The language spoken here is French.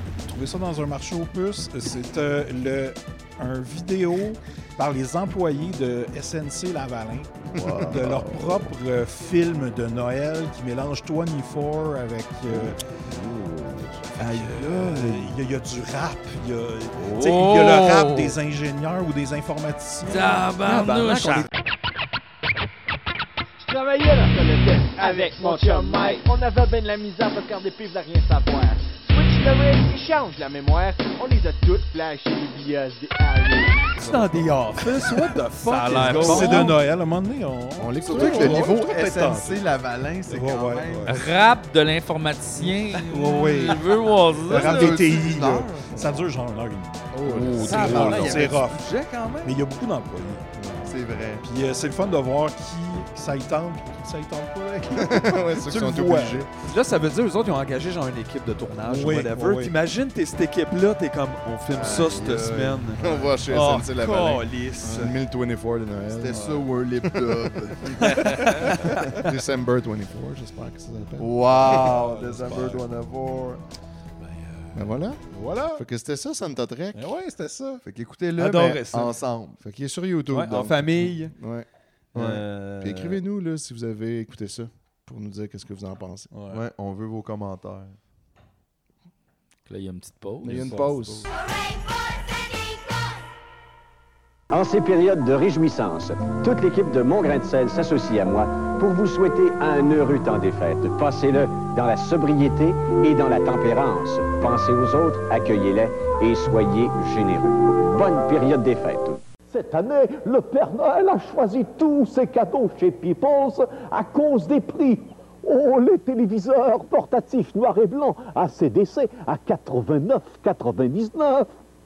trouvé ça dans un marché aux puces. C'est euh, le un vidéo par les employés de SNC Lavalin de leur propre euh, film de Noël qui mélange 24 avec. euh, Aïe, là, il y a- il y, a du rap, il y a, tu sais, il y a le Oh! rap des ingénieurs ou des informaticiens. bah, Ah Tabarnouche, Tabarnak, on est Je travaillais dans le test avec mon chum Mike. On avait ben de la misère parce qu'en dépit, de rien savoir. Switch le rig, il change la mémoire. On les a toutes flashées les bios des aliens. C'est dans des offices, what the fuck? is going C'est de on? Noël, à un moment donné, on, on l'écoute. Surtout que le Ouais, niveau je trouve peut-être SNC Lavalin, c'est Ouais, quand ouais, même. ouais. Rap de l'informaticien. ouais. Je veux voir Le ça. rap là. des TI, là. Ça dure genre une heure et demie. Oh, c'est Tabarnak, drôle, il y c'est avait du rough. sujet quand même. Mais il y a beaucoup d'employés. C'est C'est vrai. Puis euh, c'est le fun de voir qui ça y tente et qui ça y tente pas. Ouais, Tu ceux qui le sont vois. obligés. Là, ça veut dire eux autres, ils ont engagé genre une équipe de tournage ou Oui, whatever. oui, oui. T'imagines, t'es cette équipe-là, t'es comme, on filme ça Aïe, cette aïe. semaine. On va chez Oh, SNC Lavalin. calice. Le 1024 de Noël. C'était ça Ouais. ou un lip dub. December 24, j'espère que ça s'appelle. Wow, December 24. Ben voilà. Voilà. Fait que c'était ça, Santa Trek. ben, Ben ouais, c'était ça. Fait qu'écoutez-le Adorez mais ça. ensemble. Fait qu'il est sur YouTube. Ouais, en donc. famille. Ouais. Ouais. Euh, Puis écrivez-nous là, si vous avez écouté ça pour nous dire qu'est-ce que vous en pensez. Ouais, on veut vos commentaires. Là, il y a une petite pause. Il y a une pause. En ces périodes de réjouissance, toute l'équipe de Mon Grain de Sel s'associe à moi pour vous souhaiter un heureux temps des fêtes. Passez-le dans la sobriété et dans la tempérance. Pensez aux autres, accueillez-les et soyez généreux. Bonne période des fêtes. Cette année, le Père Noël a choisi tous ses cadeaux chez People's à cause des prix. Oh, les téléviseurs portatifs noir et blanc à CDC à 89,99.